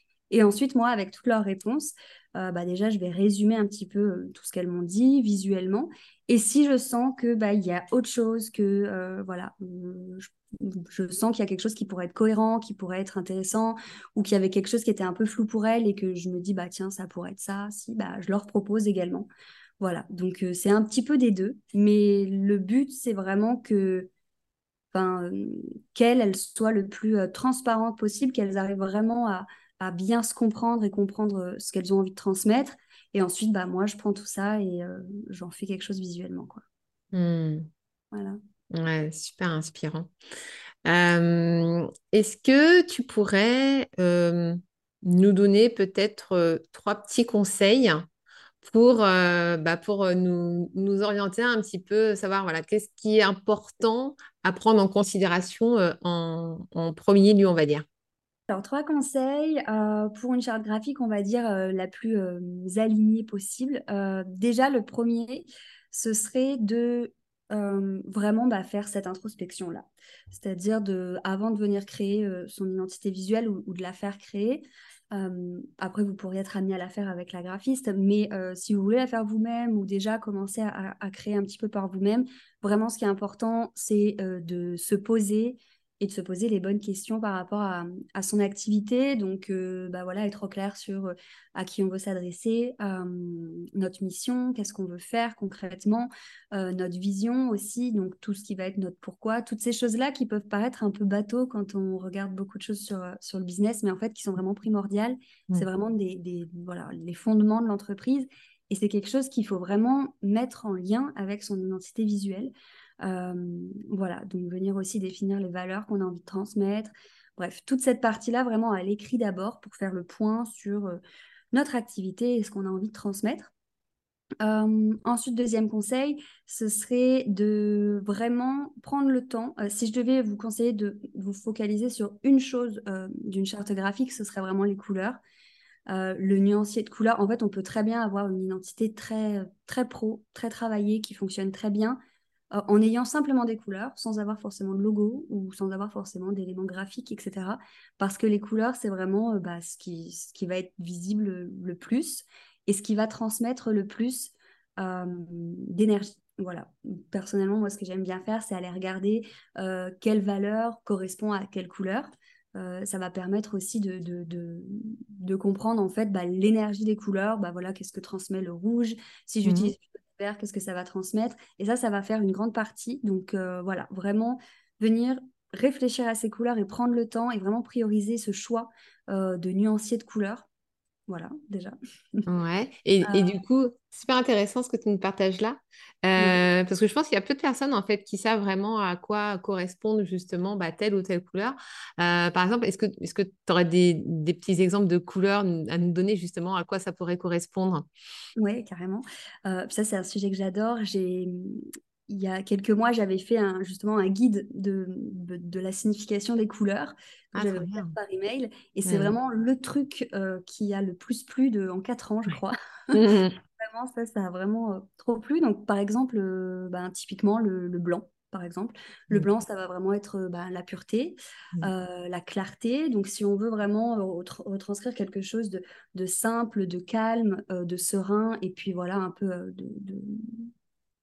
Et ensuite, moi, avec toutes leurs réponses, bah déjà, je vais résumer un petit peu tout ce qu'elles m'ont dit visuellement. Et si je sens que bah, y a autre chose que voilà, je je sens qu'il y a quelque chose qui pourrait être cohérent, qui pourrait être intéressant, ou qu'il y avait quelque chose qui était un peu flou pour elle et que je me dis, bah tiens, ça pourrait être ça, si, bah je leur propose également. Voilà, donc euh, c'est un petit peu des deux, mais le but, c'est vraiment que enfin, qu'elles elles soient le plus euh, transparentes possible, qu'elles arrivent vraiment à, bien se comprendre et comprendre euh, ce qu'elles ont envie de transmettre. Et ensuite, bah, moi, je prends tout ça et j'en fais quelque chose visuellement. Quoi. Mmh. Voilà. Ouais, super inspirant. Est-ce que tu pourrais nous donner peut-être trois petits conseils pour, bah, pour nous, nous, orienter un petit peu, savoir voilà, qu'est-ce qui est important à prendre en considération en, en, premier lieu, on va dire? Alors, trois conseils pour une charte graphique, on va dire la plus alignée possible. déjà, le premier, ce serait de vraiment bah, faire cette introspection-là. C'est-à-dire, de, avant de venir créer son identité visuelle ou, de la faire créer, après, vous pourriez être amené à la faire avec la graphiste, mais si vous voulez la faire vous-même ou déjà commencer à, créer un petit peu par vous-même, vraiment ce qui est important, c'est de se poser et de se poser les bonnes questions par rapport à, son activité. Donc, euh, bah voilà, être au clair sur euh, à qui on veut s'adresser, euh, notre mission, qu'est-ce qu'on veut faire concrètement, notre vision aussi, donc tout ce qui va être notre pourquoi, toutes ces choses-là qui peuvent paraître un peu bateau quand on regarde beaucoup de choses sur, sur le business, mais en fait qui sont vraiment primordiales. C'est vraiment des, des, voilà, les fondements de l'entreprise. Et c'est quelque chose qu'il faut vraiment mettre en lien avec son identité visuelle. Voilà, donc venir aussi définir les valeurs qu'on a envie de transmettre. Bref, toute cette partie-là, vraiment à l'écrit d'abord pour faire le point sur notre activité et ce qu'on a envie de transmettre. Ensuite, deuxième conseil, ce serait de vraiment prendre le temps. si je devais vous conseiller de vous focaliser sur une chose d'une charte graphique, ce serait vraiment les couleurs. le nuancier de couleurs. En fait, on peut très bien avoir une identité très, très pro, très travaillée, qui fonctionne très bien, euh, en ayant simplement des couleurs, sans avoir forcément de logo ou sans avoir forcément d'éléments graphiques, etc. Parce que les couleurs, c'est vraiment euh, bah, ce, qui, ce qui va être visible le, plus et ce qui va transmettre le plus euh, d'énergie. Voilà. Personnellement, moi, ce que j'aime bien faire, c'est aller regarder quelle valeur correspond à quelle couleur. ça va permettre aussi de, de, de, comprendre en fait bah, l'énergie des couleurs. Bah, voilà, qu'est-ce que transmet le rouge? Si mmh qu'est-ce que ça va transmettre. Et ça, ça va faire une grande partie. Donc euh, voilà, vraiment venir réfléchir à ces couleurs et prendre le temps et vraiment prioriser ce choix euh, de nuancier de couleurs voilà, déjà. Ouais. Et, et, du coup, super intéressant ce que tu nous partages là. Euh, parce que je pense qu'il y a peu de personnes en fait qui savent vraiment à quoi correspondent justement bah, telle ou telle couleur. Euh, par exemple, est-ce que est-ce que tu aurais des, des, petits exemples de couleurs à nous donner justement à quoi ça pourrait correspondre? Oui, carrément. Euh, ça, c'est un sujet que j'adore. J'ai il y a quelques mois, j'avais fait un, justement un guide de, de, la signification des couleurs que ah, j'avais fait par email. Et c'est vraiment le truc euh, qui a le plus plu de, en quatre ans, je crois. Mmh, vraiment, ça, ça a vraiment euh, trop plu. Donc, par exemple, euh, ben, typiquement, le, blanc. Par exemple, le mmh. blanc, ça va vraiment être ben, la pureté, la clarté. Donc, si on veut vraiment retranscrire quelque chose de, de simple, de calme, de serein, et puis voilà, un peu de